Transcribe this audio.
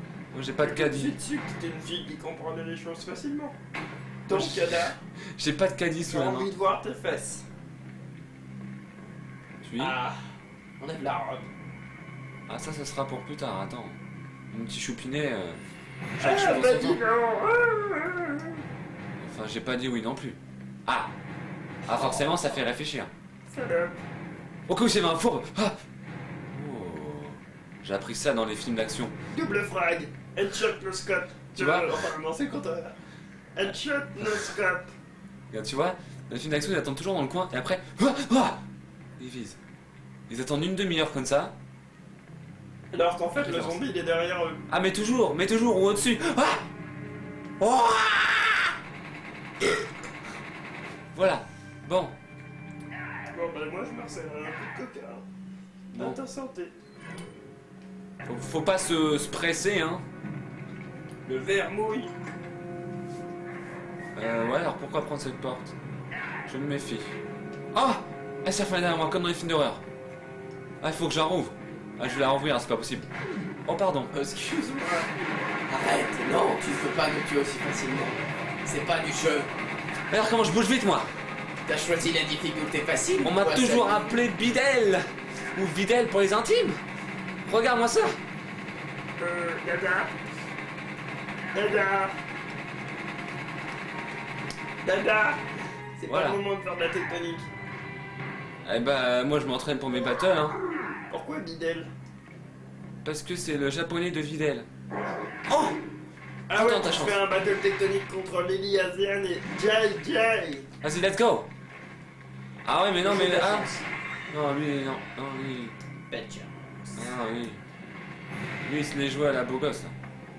moi, j'ai pas de caddie. que t'es une fille qui comprenait les choses facilement. Donc, Kada, J'ai pas de caddie j'ai sous la main. envie de voir tes fesses. Tu Ah Enlève la robe. Ah, ça, ça sera pour plus tard, attends. Mon petit choupinet... euh, Ah, bah temps. donc ah, Enfin, j'ai pas dit oui non plus. Ah Ah, forcément, ça fait réfléchir. Salope. Au coup, c'est ma fourbe Ah Oh. J'ai appris ça dans les films d'action. Double frag. Headshot, no scope. Tu vois Euh, Enfin, le contraire. Headshot, no scope. Regarde, tu vois, dans films d'action, ils attendent toujours dans le coin, et après... Ah Ah Ils visent. Ils attendent une demi-heure comme ça. Alors qu'en fait, le zombie il est derrière eux. Ah, mais toujours, mais toujours, ou au-dessus. Ah Oh Voilà. Bon. Bon, bah moi je me resserre un peu de coca. Bon. Dans ta santé. Faut, faut pas se, se presser, hein. Le verre mouille. Euh, ouais, alors pourquoi prendre cette porte? Je me méfie. Oh Elle s'est refermée derrière moi, comme dans les films d'horreur. Ah, il faut que je la rouvre. Ah, je vais la rouvrir, c'est pas possible. Oh, pardon. Excuse-moi. Arrête, non, tu ne peux pas me tuer aussi facilement. C'est pas du jeu. Alors, comment je bouge vite, moi? T'as choisi la difficulté facile. On m'a toujours appelé Bidel Ou Videl pour les intimes Regarde-moi ça Euh, Dada. Dada. Dada. C'est Voilà. pas le moment de faire de la tectonique. Eh ben, moi je m'entraîne pour mes battles, hein. Pourquoi Bidel Parce que c'est le japonais de Videl. Oh Ah ouais, chance. fais un battle tectonique contre Lily Asian et Jai Jai. Vas-y, let's go Ah ouais, mais non, mais... Ah. Non, lui, non, non, lui... Bête chance. Ah, lui... Lui, il se les jouait à la beau gosse.